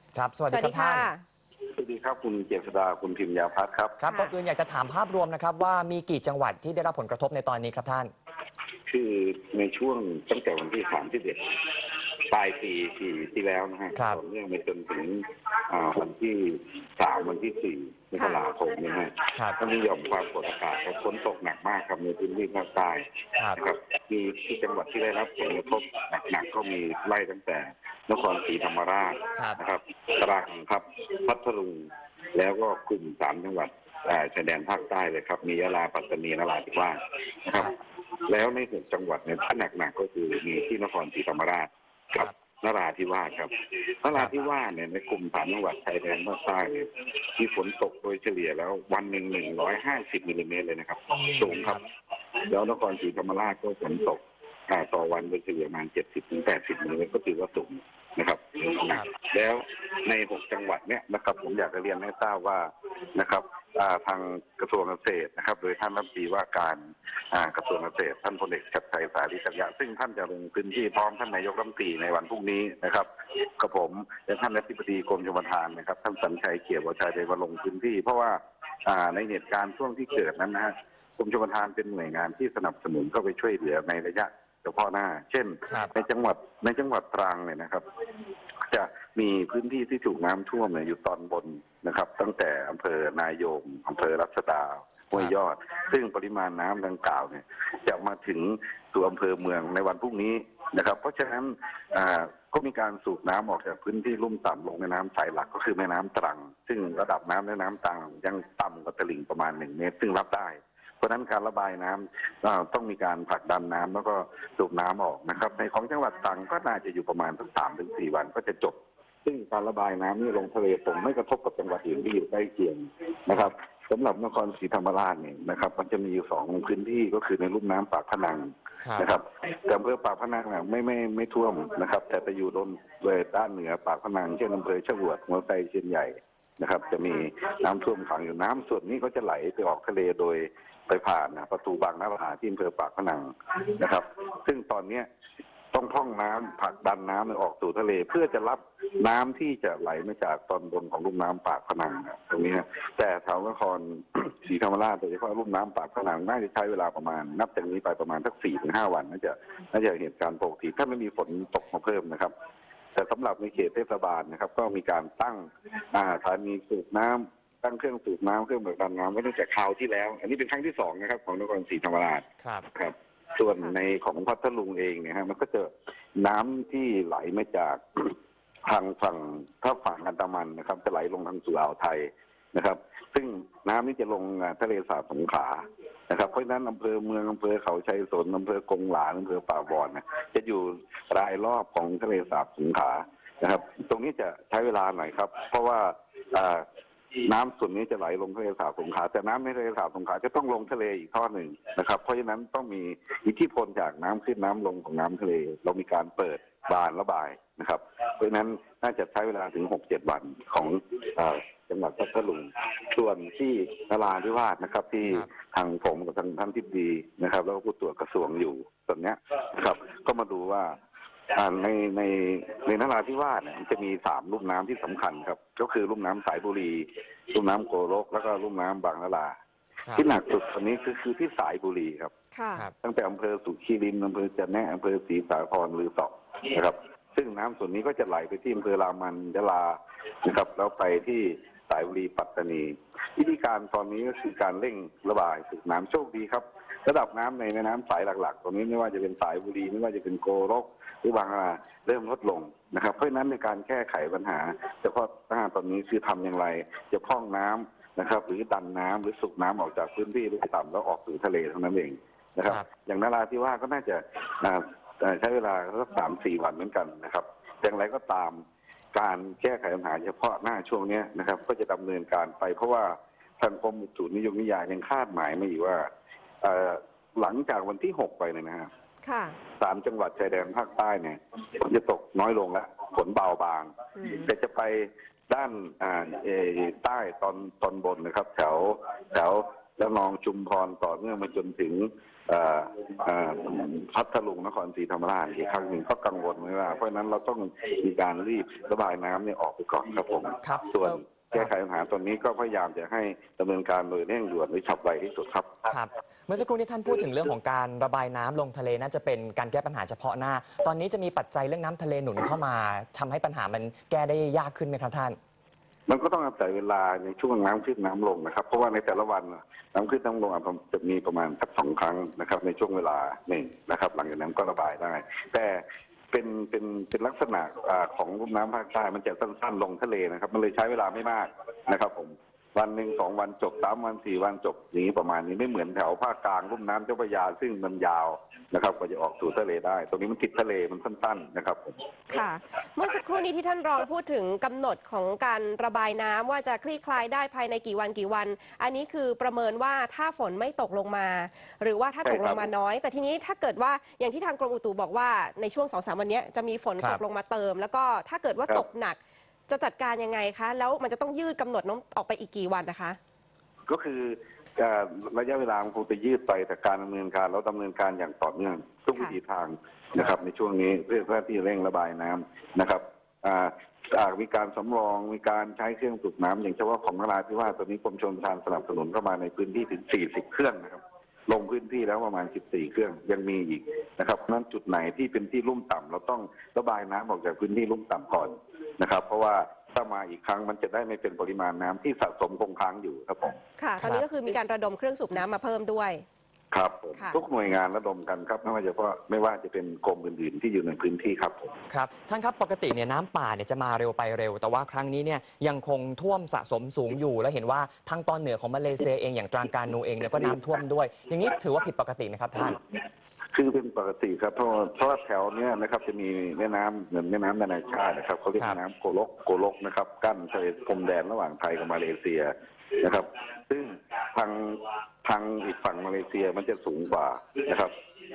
ครับ สวัสดีครับท่านสวัสดีครับคุณเจษดาคุณพิมยาพัฒน์ครับครับค่ะก่อนอื่นอยากจะถามภาพรวมนะครับ ว่ามีกี่จังหวัดที่ได้รับผลกระทบในตอนนี้ครับท่าน คือในช่วงตั้งแต่วันที่สามที่เด็ด ปลายปีปีที่แล้วนะฮะครับต่อเนื่องไปจนถึงอ่าวันที่สามวันที่สี่มกราคมเนะฮะครับ ก็มีหย่อมความกดอากาศครับฝนตกหนักมากครับในพื้นที่ภาคใต้ครับ นะครับมีที่จังหวัดที่ได้รับผลกระทบหนักๆก็มีไล่ตั้งแต่นครศรีธรรมราช ครับ นะครับตรังครับพัทลุงแล้วก็กลุ่มสามจังหวัดอ่าชายแดนภาคใต้เลยครับ มียะลาปัตตานีนราธิวาสนะครับ แล้วในหกจังหวัดเนี่ยที่หนักๆก็คือมีที่นครศรีธรรมราช กับนราธิวาสครับนราธิวาสเนี่ยในกลุ่มสามจังหวัดชายแดนภาคใต้เนี่ยมีฝนตกโดยเฉลี่ยแล้ววันหนึ่งหนึ่งร้อยห้าสิบมิลลิเมตรเลยนะครับสูงครับ แล้วนครศรีธรรมราชก็ฝนตกอ่าต่อวันโดยเฉลี่ยประมาณเจ็ดสิบถึงแปดสิบมิลลิเมตรก็ถือว่าสูงนะครับครับแล้วในหกจังหวัดเนี่ยนะครับ ผมอยากจะเรียนให้ทราบว่านะครับอ่า ทางกระทรวงเกษตรนะครับ โดยท่านรัฐมนตรีว่าการอ่ากระทรวงเกษตร ท่านพลเอกชัดชัยสารีกัญญะซึ่งท่านจะลงพื้นที่พร้อมท่านนายกรัฐมนตรีในวันพรุ่งนี้นะครับกับผมและท่านอธิบดีกรมชลประทานนะครับ ท่านสัญชัยเขียววชัยได้มาลงพื้นที่ เพราะว่าอ่าในเหตุการณ์ช่วงที่เกิดนั้นนะฮะกรมชลประทานเป็นหน่วยงานที่สนับสนุนเข้าไปช่วยเหลือในระยะเฉพาะหน้า เช่นครับในจังหวัดในจังหวัดตรังเนี่ยนะครับ จะ มีพื้นที่ที่ถูกน้ำท่วมเนี่ยอยู่ตอนบนนะครับ ตั้งแต่อำเภอนายงอำเภอรัศดาห้วยยอด ซึ่งปริมาณน้ำดังกล่าวเนี่ยจะมาถึงตัวอำเภอเมืองในวันพรุ่งนี้นะครับ เพราะฉะนั้นอ่าก็มีการสูบน้ำออกจากพื้นที่ลุ่มต่ำลงแม่น้ำสายหลักก็คือแม่น้ำตรัง ซึ่งระดับน้ำในน้ำตรังยังต่ำกว่าตลิ่งประมาณหนึ่งเมตร ซึ่งรับได้ เพราะฉะนั้นการระบายน้ำอ่าต้องมีการผลักดันน้ำแล้วก็สูบน้ำออกนะครับ ในของจังหวัดตรังก็น่าจะอยู่ประมาณสักสามถึงสี่วันก็จะจบ ซึ่งการระบายน้ำนี่ลงทะเลผมไม่กระทบกับจังหวัดอื่นที่อยู่ใกล้เคียงนะครับสำหรับนครศรีธรรมราชเนี่ยนะครับ มันจะมีอยู่สองพื้นที่ก็คือในลุ่มน้ำปากพนังนะครับแต่อำเภอปากพนังน่ไม่ไม่ไม่ท่วมนะครับ แต่ไปอยู่โดนเลยด้านเหนือปากพนังเช่นอำเภอชะอวดหัวไซเชียนใหญ่นะครับ จะมีน้ำท่วมขังอยู่น้ำส่วนนี้ก็จะไหลไปออกทะเลโดยไปผ่านนะประตูบางนาราที่อำเภอปากพนังนะครับ ซึ่งตอนเนี้ย ต้องพร่องน้ำผลักดันน้ำเนี่ยออกสู่ทะเล เพื่อจะรับน้ำที่จะไหลมาจากตอนบนของลุ่มน้ำปากพนังนะตรงนี้ฮะแต่แถวนคร ศรีธรรมราชโดยเฉพาะลุ่มน้ำปากพนังน่าจะใช้เวลาประมาณ นับจากนี้ไปประมาณสักสี่ถึงห้าวันน่าจะน่าจะเหตุการณ์ปกติถ้าไม่มีฝนตกมาเพิ่มนะครับ แต่สำหรับในเขตเทศบาลนะครับ ก็มีการตั้งอ่าสถานีสูบน้ำตั้งเครื่องสูบน้ำเครื่องผลักดันน้ำไว้ตั้งแต่คราวที่แล้ว อันนี้เป็นครั้งที่สองนะครับ ของนครศรีธรรมราชครับ ครับ ส่วนในของพัทลุงเองเนี่ยฮะมันก็จะน้ำที่ไหลมาจาก ทางฝั่งถ้าฝั่งอันดามันนะครับ จะไหลลงทางสู่อ่าวไทยนะครับ ซึ่งน้ำนี่จะลงอ่าทะเลสาบสงขลานะครับ เพราะฉะนั้นอำเภอเมืองอำเภอเขาชัยสนอำเภอกงหลานอำเภอป่าบอนนะจะอยู่รายรอบของทะเลสาบสงขลานะครับ ตรงนี้จะใช้เวลาหน่อยครับ เพราะว่าอ่า น้ำส่วนนี้จะไหลลงทะเลสาบสงขลาแต่น้ำในทะเลสาบสงขลาจะต้องลงทะเลอีกท่อหนึ่งนะครับ เพราะฉะนั้นต้องมีอิทธิพลจากน้ำขึ้นน้ำลงของน้ำทะเล เรามีการเปิดบานระบายนะครับ เพราะฉะนั้นน่าจะใช้เวลาถึงหกเจ็ดวันของเอ่อจังหวัดพัทลุงส่วนที่นราธิวาสนะครับ ที่ครับ ทางผมกับทางท่านทิบดีนะครับ แล้วก็ผู้ตรวจกระทรวงอยู่ส่วนเนี้ยนะครับ ก็มาดูว่า ในในในนราธิวาสเนี่ยมันจะมีสามลุ่มน้ำที่สำคัญครับ ก็คือลุ่มน้ำสายบุรี ลุ่มน้ำโกรก แล้วก็ลุ่มน้ำบางนาราครับที่หนักสุดตอนนี้คือคือที่สายบุรีครับค่ะครับตั้งแต่อำเภอสุขีรินอำเภอจะแนะอำเภอศรีสาครหรือสอบนะครับ ซึ่งน้ำส่วนนี้ก็จะไหลไปที่อำเภอรามันยะลานะครับ แล้วไปที่สายบุรีปัตตานี วิธีการตอนนี้ก็คือการเร่งระบายสูบน้ำโชคดีครับ ระดับน้ำในแม่น้ำสายหลัก ๆ ตรงนี้ไม่ว่าจะเป็นสายบุรีไม่ว่าจะเป็นโกรก หรือบางนาเริ่มลดลงนะครับ เพราะฉะนั้นในการแก้ไขปัญหาเฉพาะหน้าตอนนี้คือทำอย่างไร จะพร่องน้ำนะครับ หรือดันน้ำหรือสูบน้ำออกจากพื้นที่ที่ต่ำแล้วออกสู่ทะเลเท่านั้นเองนะครับรบอย่างนาราธิวาก็น่าจะใช้เวลาสักสามสี่วันเหมือนกันนะครับ อย่างไรก็ตามการแก้ไขปัญหาเฉพาะหน้าช่วงเนี้นะครับ ก็จะดำเนินการไป เพราะว่าทางกรมอุตุนิยมวิทยายังคาดหมายไมาอยู่ว่าหลังจากวันที่หกไปเนี่ยนะครับ ค่ะ สามจังหวัดชายแดนภาคใต้เนี่ยฝนจะตกน้อยลงแล้วฝนเบาบาง อืม แต่จะไปด้านอ่าเอ่อใต้ตอนตอนบนนะครับ แถวแถวแล้วนองชุมพรต่อเนื่องมาจนถึงเอ่อเอ่อพัทลุงนครศรีธรรมราชอีกครั้งหนึ่งก็กังวลไว้ว่าเพราะฉะนั้นเราต้องมีการรีบระบายน้ำเนี่ยออกไปก่อนครับผม ครับส่วนเอ่อ แก้ไขปัญหาตอนนี้ก็พยายามจะให้ดำเนินการโดยเร่งด่วนหรือฉับไวที่สุดครับ ครับ เมื่อสักครู่นี้ท่านพูดถึงเรื่องของการระบายน้ำลงทะเลน่าจะเป็นการแก้ปัญหาเฉพาะหน้า ตอนนี้จะมีปัจจัยเรื่องน้ำทะเลหนุนเข้ามาทำให้ปัญหามันแก้ได้ยากขึ้นไหมครับท่าน มันก็ต้องอาศัยเวลาในช่วงน้ำขึ้นน้ำลงนะครับ เพราะว่าในแต่ละวันน่ะน้ำขึ้นน้ำลงอะจะมีประมาณสักสองครั้งนะครับ ในช่วงเวลาหนึ่งนะครับ หลังจากนั้นก็ระบายได้ แต่ เป็นเป็นเป็นลักษณะอ่าของลุ่มน้ำภาคใต้มันจะสั้นๆลงทะเลนะครับ มันเลยใช้เวลาไม่มากนะครับผม วันหนึ่งสองวันจบสามวันสี่วันจบอย่างนี้ประมาณนี้ไม่เหมือนแถวภาคกลางลุ่มน้ำเจ้าพระยาซึ่งมันยาวนะครับกว่าจะออกสู่ทะเลได้ ตรงนี้มันติดทะเลมันสั้นๆนะครับผมค่ะ เมื่อสักครู่นี้ที่ท่านรองพูดถึงกำหนดของการระบายน้ำว่าจะคลี่คลายได้ภายในกี่วันกี่วัน อันนี้คือประเมินว่าถ้าฝนไม่ตกลงมา หรือว่าถ้าตกลงมาน้อย แต่ทีนี้ถ้าเกิดว่าอย่างที่ทางกรมอุตุบอกว่าในช่วงสองสามวันเนี้ยจะมีฝนครัตบ กลงมาเติม แล้วก็ถ้าเกิดว่าตกหนัก จะจัดการยังไงคะ แล้วมันจะต้องยืดกำหนดน้ำออกไปอีกกี่วันนะคะ ก็คือเอ่อระยะเวลามันคงจะยืดไปแต่การดำเนินการเราดำเนินการอย่างต่อเนื่องทุกวิถีทางนะครับ ในช่วงนี้เพื่อเพื่อที่เร่งระบายน้ำนะครับอ่าอ่ามีการสำรองมีการใช้เครื่องสูบน้ำอย่างเฉพาะของนราธิวาสตอนนี้กรมชลประทานสนับสนุนเข้ามาในพื้นที่ถึง 40 เครื่องนะครับลงพื้นที่แล้วประมาณ 14 เครื่องยังมีอีกนะครับเพราะฉะนั้นจุดไหนที่เป็นที่ลุ่มต่ำเราต้องระบายน้ำออกจากพื้นที่ลุ่มต่ำก่อน นะครับ เพราะว่าถ้ามาอีกครั้งมันจะได้ไม่เป็นปริมาณน้ำที่สะสมคงค้างอยู่ครับผมค่ะตอนนี้ก็คือมีการระดมเครื่องสูบน้ำมาเพิ่มด้วย ครับผมค่ะ ทุกหน่วยงานระดมกันครับไม่ว่าจะเพราะไม่ว่าจะเป็นกรมอื่นๆที่อยู่ในพื้นที่ครับผม ครับท่านครับปกติเนี่ยน้ำป่าเนี่ยจะมาเร็วไปเร็ว แต่ว่าครั้งนี้เนี่ยยังคงท่วมสะสมสูงอยู่ และเห็นว่าทางตอนเหนือของมาเลเซียเองอย่างตรังกานูเองเนี่ยก็น้ำท่วมด้วย อย่างนี้ถือว่าผิดปกติไหมครับท่าน คือเป็นปกติครับเพราะว่าเพราะว่าแถวเนี้ยนะครับจะมีแม่น้ำเหมือนแม่น้ำนานาชาตินะครับเขาเรียกครับ แม่น้ำโกลกโกลกนะครับกั้นทะเลพรมแดนระหว่างไทยกับมาเลเซียนะครับ ซึ่งทางทางอีกฝั่งมาเลเซียมันจะสูงกว่านะครับ